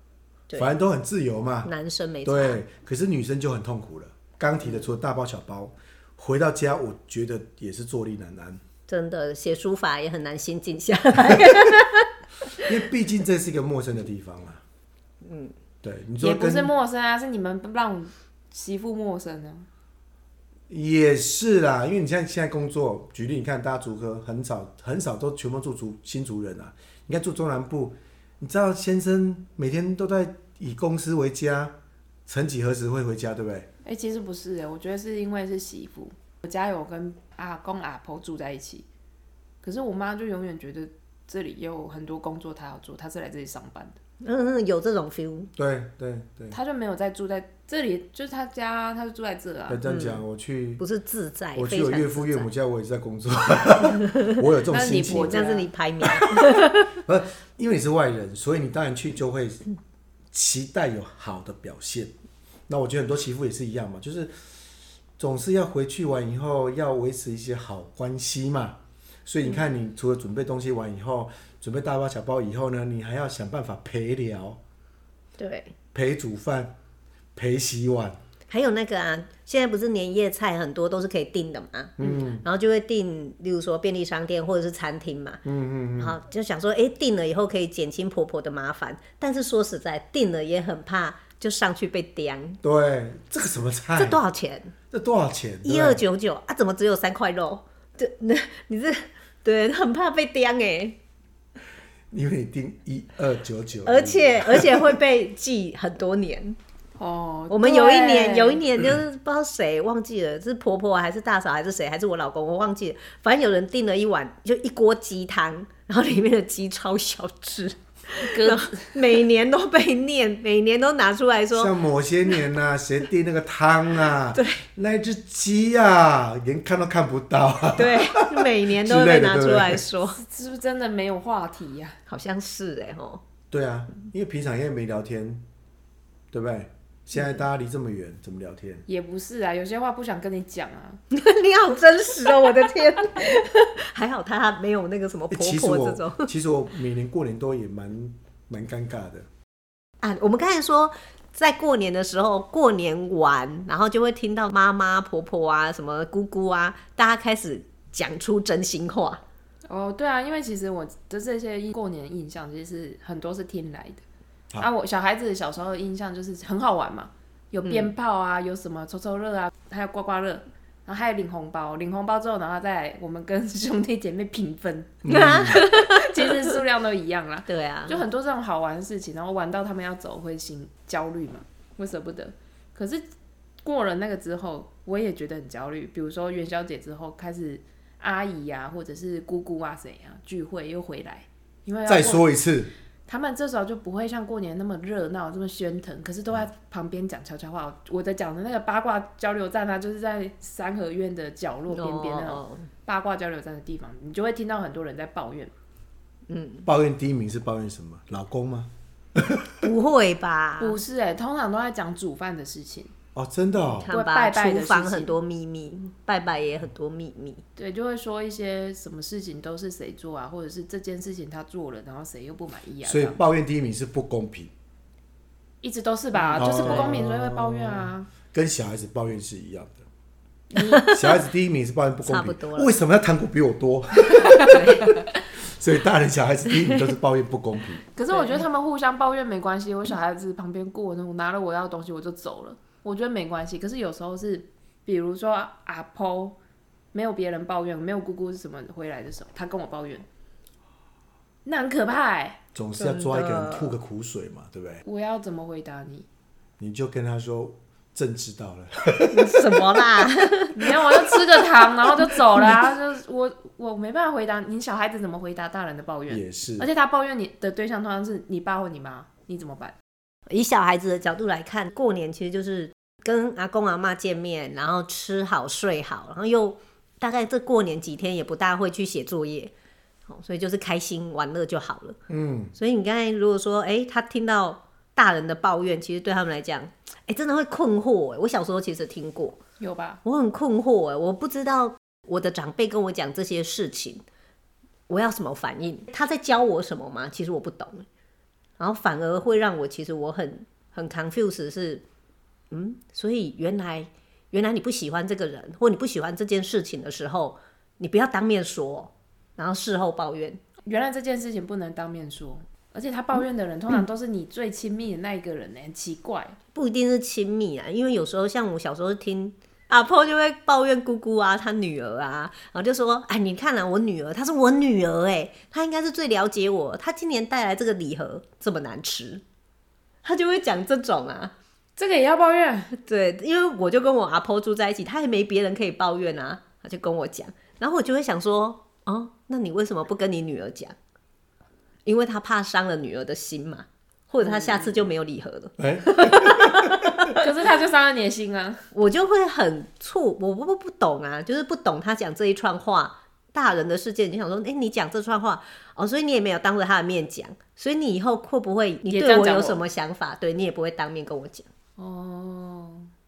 对反正都很自由嘛。男生没差。啊对，可是女生就很痛苦了。刚提的除了大包小包，回到家我觉得也是坐立难安，真的写书法也很难心静下来，因为毕竟这是一个陌生的地方嘛。嗯，对，你说也不跟是陌生啊，是你们让媳妇陌生啊。也是啦，因为你像现在工作，举例你看，大家竹科很少很少都全部住竹新竹人啊，你看住中南部，你知道先生每天都在以公司为家，曾几何时会回家，对不对？哎、其实不是、欸，我觉得是因为是媳妇。我家有跟阿公阿婆住在一起，可是我妈就永远觉得这里有很多工作她要做，她是来这里上班的，嗯，有这种 feel。对对对，她就没有再住在这里，就是她家啊，她就住在这啊要。这样讲，我去不是自在，我去非我常岳父自岳在母家，我也是在工 作，我有这种那心你情婆我，这样是你排名，因为你是外人，所以你当然去就会期待有好的表现。那我觉得很多媳妇也是一样嘛，就是总是要回去完以后要维持一些好关系嘛。所以你看，你除了准备东西完以后，准备大包小包以后呢，你还要想办法陪聊、对。陪煮饭、陪洗碗。还有那个啊，现在不是年夜菜很多都是可以订的嘛，嗯，然后就会订，例如说便利商店或者是餐厅嘛，嗯嗯，然后就想说，哎、订了以后可以减轻婆婆的麻烦，但是说实在，订了也很怕就上去被刁，对，这个什么菜？这多少钱？这多少钱？一对二九九啊，怎么只有三块肉？ 这那你这对很怕被刁哎、因为你定一二九九，而且而且会被记很多年。哦，我们有一年，对有一年就是不知道谁忘记了，是婆婆还是大嫂还是谁，还是我老公，我忘记了。反正有人订了一碗，就一锅鸡汤，然后里面的鸡超小只，鸽每年都被念，每年都拿出来说，像某些年呐、 谁订那个汤啊，对，那一只鸡啊，连看都看不到啊。对，每年都会之被类的拿对出不对来说，是不是真的没有话题啊呀、好像是哎、吼， 对啊，因为平常也没聊天，对不对？现在大家离这么远，怎么聊天？也不是啊，有些话不想跟你讲啊。你好真实哦，我的天， 还好他没有那个什么欸婆其实婆这种。我 其实我每年过年都也蛮蛮尴尬的。啊，我们刚才说，在过年的时候，过年完，然后就会听到妈妈、婆婆啊、什么姑姑啊，大家开始讲出真心话。哦，对啊，因为其实我的这些印过年印象，其实是很多是听来的。好啊，我小孩子小时候的印象就是很好玩嘛，有鞭炮啊，有什么抽抽乐啊，还有刮刮乐，然后还有领红包。领红包之后，然后再我们跟 兄弟姐妹平分，其实数量都一样啦。 对啊，就很多这种好玩的事情，然后玩到他们要走会心焦虑嘛，会舍不得。可是过了那个之后，我也觉得很焦虑。比如说元宵节之后，开始阿姨呀、或者是姑姑啊谁啊聚会又回来，因啊为要再过说一次，他们这时候就不会像过年那么热闹、这么喧腾，可是都在旁边讲悄悄话。我在讲的那个八卦交流站啊，就是在三合院的角落边边那种哦八卦交流站的地方，你就会听到很多人在抱怨。抱怨第一名是抱怨什么？老公吗？不会吧？不是哎、通常都在讲煮饭的事情。哦，真的哦，看吧，拜拜厨的房事情很多秘密，拜拜也很多秘密。 对，就会说一些什么事情都是谁做啊，或者是这件事情他做了，然后谁又不满意啊，所以这样抱怨第一名是不公平，一直都是吧，嗯就是不公平，哦所以会抱怨啊。跟小孩子抱怨是一样 的。小孩子第一名是抱怨不公差不多了平，为什么要糖果比我 多？所以大人小孩子第一名都是抱怨不公平。可是我觉得他们互相抱怨没关系，我小孩子旁边过，那种拿了我要的东西我就走了，我觉得没关系。可是有时候是，比如说阿婆没有别人抱怨，没有姑姑是什么回来的时候，他跟我抱怨，那很可怕、欸，总是要抓一个真人的吐个苦水嘛，对不对？我要怎么回答你？你就跟他说朕知道了，什么啦？没有，我就吃个糖，然后就走了、啊。 就是我我没办法回答你小孩子怎么回答大人的抱怨，也是而且他抱怨你的对象通常是你爸或你妈，你怎么办？以小孩子的角度来看，过年其实就是跟阿公阿妈见面，然后吃好睡好，然后又大概这过年几天也不大会去写作业，哦，所以就是开心玩乐就好了。嗯，所以你刚才如果说，哎、他听到大人的抱怨，其实对他们来讲，哎、真的会困惑、哎，我小时候其实听过，有吧？我很困惑哎，我不知道我的长辈跟我讲这些事情，我要什么反应？他在教我什么吗？其实我不懂，欸然后反而会让我其实我很很 confused，是嗯，所以原来原来你不喜欢这个人或你不喜欢这件事情的时候，你不要当面说，然后事后抱怨。原来这件事情不能当面说，而且他抱怨的人通常都是你最亲密的那一个人呢、很奇怪。不一定是亲密啊，因为有时候像我小时候听阿婆就会抱怨姑姑啊，她女儿啊，然后就说：“哎，你看啊，我女儿，她是我女儿、哎，她应该是最了解我，她今年带来这个礼盒这么难吃。”她就会讲这种啊，这个也要抱怨，对，因为我就跟我阿婆住在一起，她也没别人可以抱怨啊，她就跟我讲，然后我就会想说：“哦，那你为什么不跟你女儿讲？因为她怕伤了女儿的心嘛，或者她下次就没有礼盒了。”哎、 可是他就伤了你的心啊！我就会很错，我不不不懂啊，就是不懂他讲这一串话。大人的世界，你就想说，哎、你讲这串话哦，所以你也没有当着他的面讲，所以你以后会不会，你也这对样我讲有我什么想法？对你也不会当面跟我讲，哦，